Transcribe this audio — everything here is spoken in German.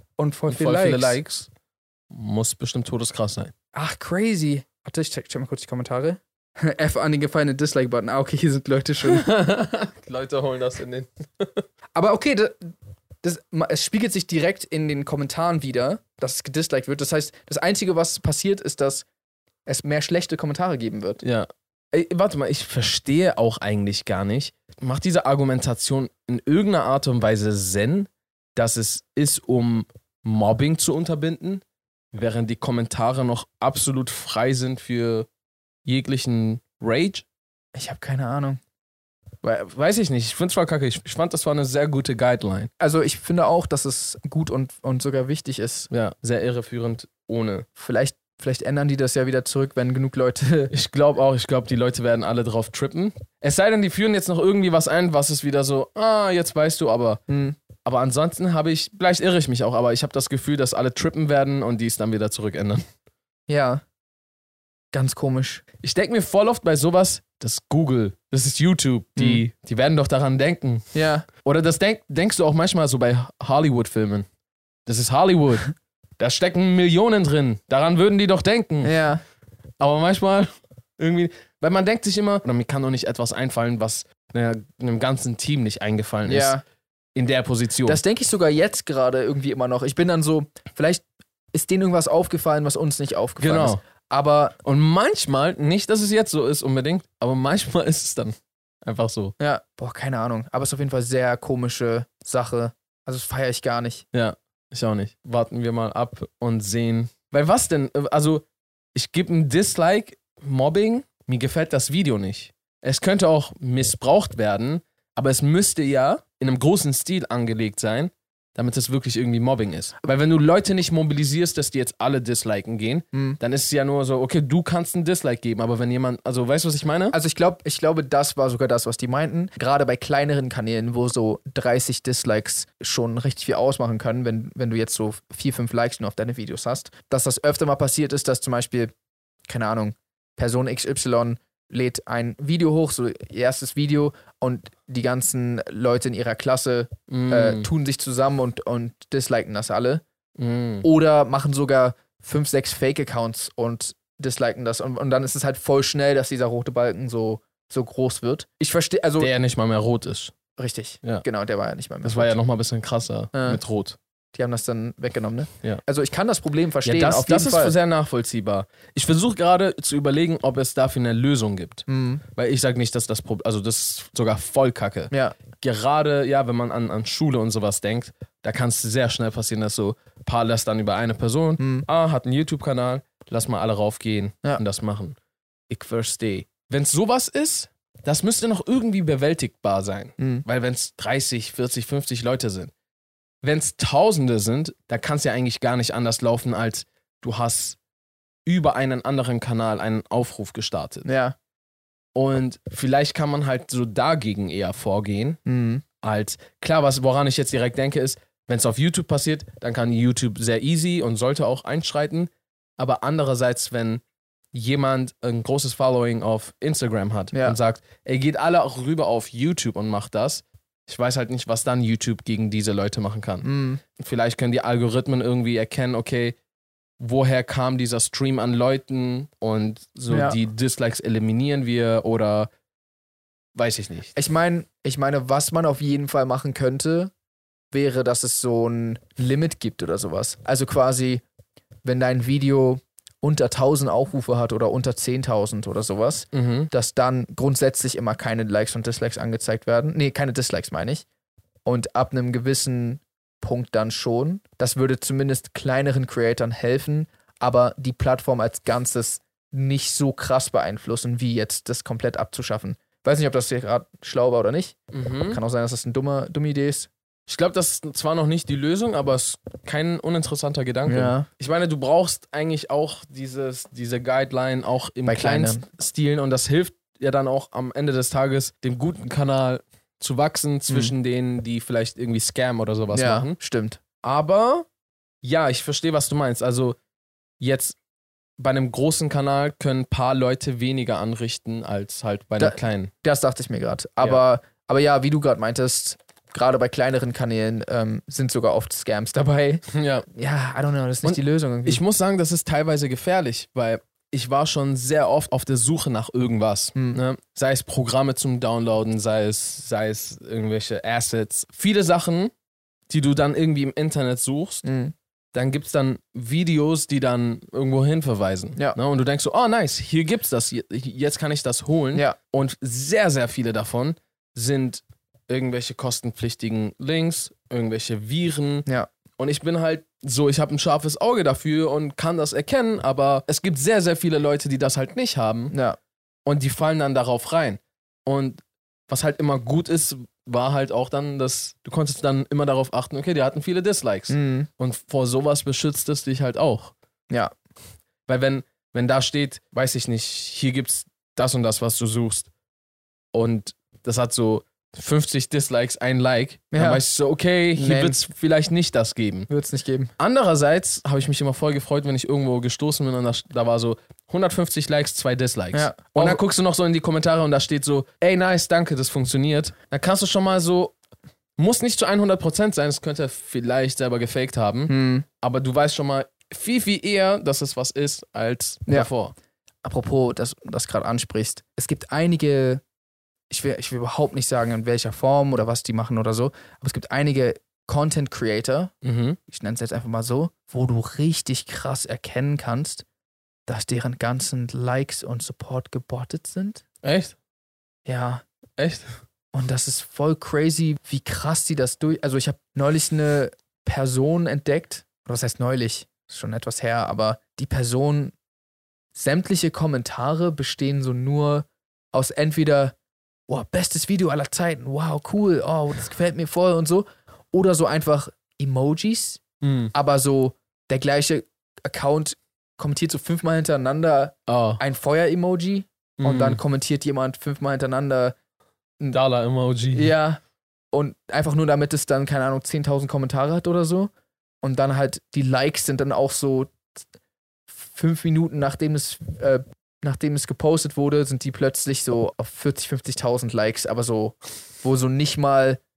Und voll, und voll viele Likes. Muss bestimmt todeskrass sein. Ach, crazy. Warte, ich check, check mal kurz die Kommentare. F an den gefallenen Dislike-Button. Ah, okay, hier sind Leute schon. Leute holen das in den. Aber okay, das, das, ma- es spiegelt sich direkt in den Kommentaren wieder, dass es gedisliked wird. Das heißt, das Einzige, was passiert, ist, dass es mehr schlechte Kommentare geben wird. Ja. Ey, warte mal, ich verstehe auch eigentlich gar nicht. Macht diese Argumentation in irgendeiner Art und Weise Sinn, dass es ist, um Mobbing zu unterbinden, während die Kommentare noch absolut frei sind für jeglichen Rage? Ich habe keine Ahnung. We- Weiß ich nicht. Ich find's voll kacke. Ich, ich fand, das war eine sehr gute Guideline. Also ich finde auch, dass es gut und, und sogar wichtig ist. Ja, sehr irreführend ohne. Vielleicht, vielleicht ändern die das ja wieder zurück, wenn genug Leute. Ich glaube auch, ich glaube, die Leute werden alle drauf trippen. Es sei denn, die führen jetzt noch irgendwie was ein, was ist wieder so, ah, jetzt weißt du, aber. Hm. Aber ansonsten habe ich, vielleicht irre ich mich auch, aber ich habe das Gefühl, dass alle trippen werden und die es dann wieder zurückändern. Ja. Ganz komisch. Ich denke mir voll oft bei sowas, das ist Google, das ist YouTube, die, die werden doch daran denken. Ja. Oder das denk, denkst du auch manchmal so bei Hollywood-Filmen. Das ist Hollywood. Da stecken Millionen drin. Daran würden die doch denken. Ja. Aber manchmal irgendwie, weil man denkt sich immer, oder mir kann doch nicht etwas einfallen, was naja, einem ganzen Team nicht eingefallen ist. Ja. In der Position. Das denke ich sogar jetzt gerade irgendwie immer noch. Ich bin dann so, vielleicht ist denen irgendwas aufgefallen, was uns nicht aufgefallen ist. genau. Aber Und manchmal, nicht, dass es jetzt so ist unbedingt, aber manchmal ist es dann einfach so. ja, boah, keine Ahnung. Aber es ist auf jeden Fall sehr komische Sache. Also das feiere ich gar nicht. Ich auch nicht. Warten wir mal ab und sehen. Weil was denn? Also, ich gebe ein Dislike, Mobbing, mir gefällt das Video nicht. Es könnte auch missbraucht werden, aber es müsste ja in einem großen Stil angelegt sein, damit es wirklich irgendwie Mobbing ist. Weil wenn du Leute nicht mobilisierst, dass die jetzt alle disliken gehen, Hm. dann ist es ja nur so, okay, du kannst ein Dislike geben, aber wenn jemand, also weißt du, was ich meine? Also ich glaube, ich glaube, das war sogar das, was die meinten. Gerade bei kleineren Kanälen, wo so 30 Dislikes schon richtig viel ausmachen können, wenn, wenn du jetzt so vier, fünf Likes nur auf deine Videos hast, dass das öfter mal passiert ist, dass zum Beispiel, keine Ahnung, Person XY lädt ein Video hoch, so ihr erstes Video und die ganzen Leute in ihrer Klasse äh, Hm, tun sich zusammen und, und disliken das alle. Mm. Oder machen sogar fünf, sechs Fake-Accounts und disliken das. Und, und dann ist es halt voll schnell, dass dieser rote Balken so, so groß wird. Ich verstehe, also Der ja nicht mal mehr rot ist. richtig, Ja. genau, der war ja nicht mal mehr. Das war ja noch mal ein bisschen krasser Ja. mit rot. Die haben das dann weggenommen, ne? Ja. Also ich kann das Problem verstehen, das auf jeden das Fall. ist sehr nachvollziehbar. Ich versuche gerade zu überlegen, ob es dafür eine Lösung gibt. Mhm. Weil ich sage nicht, dass das Problem, also das ist sogar voll Kacke. Ja, Gerade, ja, wenn man an, an Schule und sowas denkt, da kann es sehr schnell passieren, dass so ein paar lässt dann über eine Person, Mhm. ah, hat einen YouTube-Kanal, lass mal alle raufgehen Ja. und das machen. Ich verstehe. Wenn es sowas ist, das müsste noch irgendwie bewältigbar sein. Mhm. Weil wenn es 30, 40, 50 Leute sind, wenn es Tausende sind, da kann es ja eigentlich gar nicht anders laufen, als du hast über einen anderen Kanal einen Aufruf gestartet. ja. Und vielleicht kann man halt so dagegen eher vorgehen, Mhm. als klar, was woran ich jetzt direkt denke, ist, wenn es auf YouTube passiert, dann kann YouTube sehr easy und sollte auch einschreiten. Aber andererseits, wenn jemand ein großes Following auf Instagram hat Ja. und sagt, ey, geht alle auch rüber auf YouTube und macht das. Ich weiß halt nicht, was dann YouTube gegen diese Leute machen kann. Mhm. Vielleicht können die Algorithmen irgendwie erkennen, okay, woher kam dieser Stream an Leuten und so Ja. die Dislikes eliminieren wir oder weiß ich nicht. Ich meine, ich meine, was man auf jeden Fall machen könnte, wäre, dass es so ein Limit gibt oder sowas. Also quasi, wenn dein Video unter 1000 Aufrufe hat oder unter 10.000 oder sowas, Mhm. dass dann grundsätzlich immer keine Likes und Dislikes angezeigt werden. Nee, keine Dislikes meine ich. Und ab einem gewissen Punkt dann schon. Das würde zumindest kleineren Creatern helfen, aber die Plattform als Ganzes nicht so krass beeinflussen, wie jetzt das komplett abzuschaffen. Weiß nicht, ob das hier gerade schlau war oder nicht. Mhm. Kann auch sein, dass das eine dumme, dumme Idee ist. Ich glaube, das ist zwar noch nicht die Lösung, aber es ist kein uninteressanter Gedanke. Ja. Ich meine, du brauchst eigentlich auch dieses, diese Guideline auch im Bei kleinen kleineren. Stil und das hilft ja dann auch am Ende des Tages dem guten Kanal zu wachsen zwischen denen, die vielleicht irgendwie Scam oder sowas Mhm. ja, machen. stimmt. Aber ja, ich verstehe, was du meinst. Also jetzt bei einem großen Kanal können ein paar Leute weniger anrichten als halt bei einem Da- kleinen. Das dachte ich mir gerade. Aber, aber ja, wie du gerade meintest, gerade bei kleineren Kanälen ähm, sind sogar oft Scams dabei. Ja. Ja, I don't know, das ist nicht Und die Lösung. Irgendwie. Ich muss sagen, das ist teilweise gefährlich, weil ich war schon sehr oft auf der Suche nach irgendwas. Hm. Ne? Sei es Programme zum Downloaden, sei es, sei es irgendwelche Assets. Viele Sachen, die du dann irgendwie im Internet suchst, Mhm. dann gibt es dann Videos, die dann irgendwo hinverweisen. Ja. Ne? Und du denkst so, oh nice, hier gibt's das, je- jetzt kann ich das holen. Hm. Ja. Und sehr, sehr viele davon sind irgendwelche kostenpflichtigen Links, irgendwelche Viren. Ja. Und ich bin halt so, ich habe ein scharfes Auge dafür und kann das erkennen, aber es gibt sehr, sehr viele Leute, die das halt nicht haben Ja. und die fallen dann darauf rein. Und was halt immer gut ist, war halt auch dann, dass du konntest dann immer darauf achten, okay, die hatten viele Dislikes. Mhm. Und vor sowas beschützt es dich halt auch. Ja. Weil wenn, wenn da steht, weiß ich nicht, hier gibt's das und das, was du suchst, und das hat so 50 Dislikes, ein Like, Ja. dann weißt du so, okay, hier Lame. wird's vielleicht nicht das geben. Wird es nicht geben. Andererseits habe ich mich immer voll gefreut, wenn ich irgendwo gestoßen bin und da, da war so 150 Likes, zwei Dislikes. Ja. Und dann Auch- guckst du noch so in die Kommentare und da steht so, ey, nice, danke, das funktioniert. Dann kannst du schon mal so, muss nicht zu 100% sein, das könnte er vielleicht selber gefaked Hm. haben, aber du weißt schon mal viel, viel eher, dass es was ist, als Ja. davor. Apropos, dass du das gerade ansprichst. Es gibt einige, ich will, ich will überhaupt nicht sagen, in welcher Form oder was die machen oder so, aber es gibt einige Content Creator, Mhm. ich nenne es jetzt einfach mal so, wo du richtig krass erkennen kannst, dass deren ganzen Likes und Support gebottet sind. Echt? Ja. Echt? Und das ist voll crazy, wie krass die das durch. Also, ich habe neulich eine Person entdeckt. Oder was heißt neulich? Ist schon etwas her, aber die Person, sämtliche Kommentare bestehen so nur aus entweder, oh, bestes Video aller Zeiten, wow, cool, oh, das gefällt mir voll und so. Oder so einfach Emojis, Mhm. aber so der gleiche Account kommentiert so fünfmal hintereinander Oh. ein Feuer-Emoji und Mhm. dann kommentiert jemand fünfmal hintereinander Dollar-Emoji. ja. Und einfach nur damit es dann, keine Ahnung, 10.000 Kommentare hat oder so. Und dann halt die Likes sind dann auch so fünf Minuten, nachdem das äh, nachdem es gepostet wurde, sind die plötzlich so auf 40, 50.000 Likes, aber so, wo so nicht mal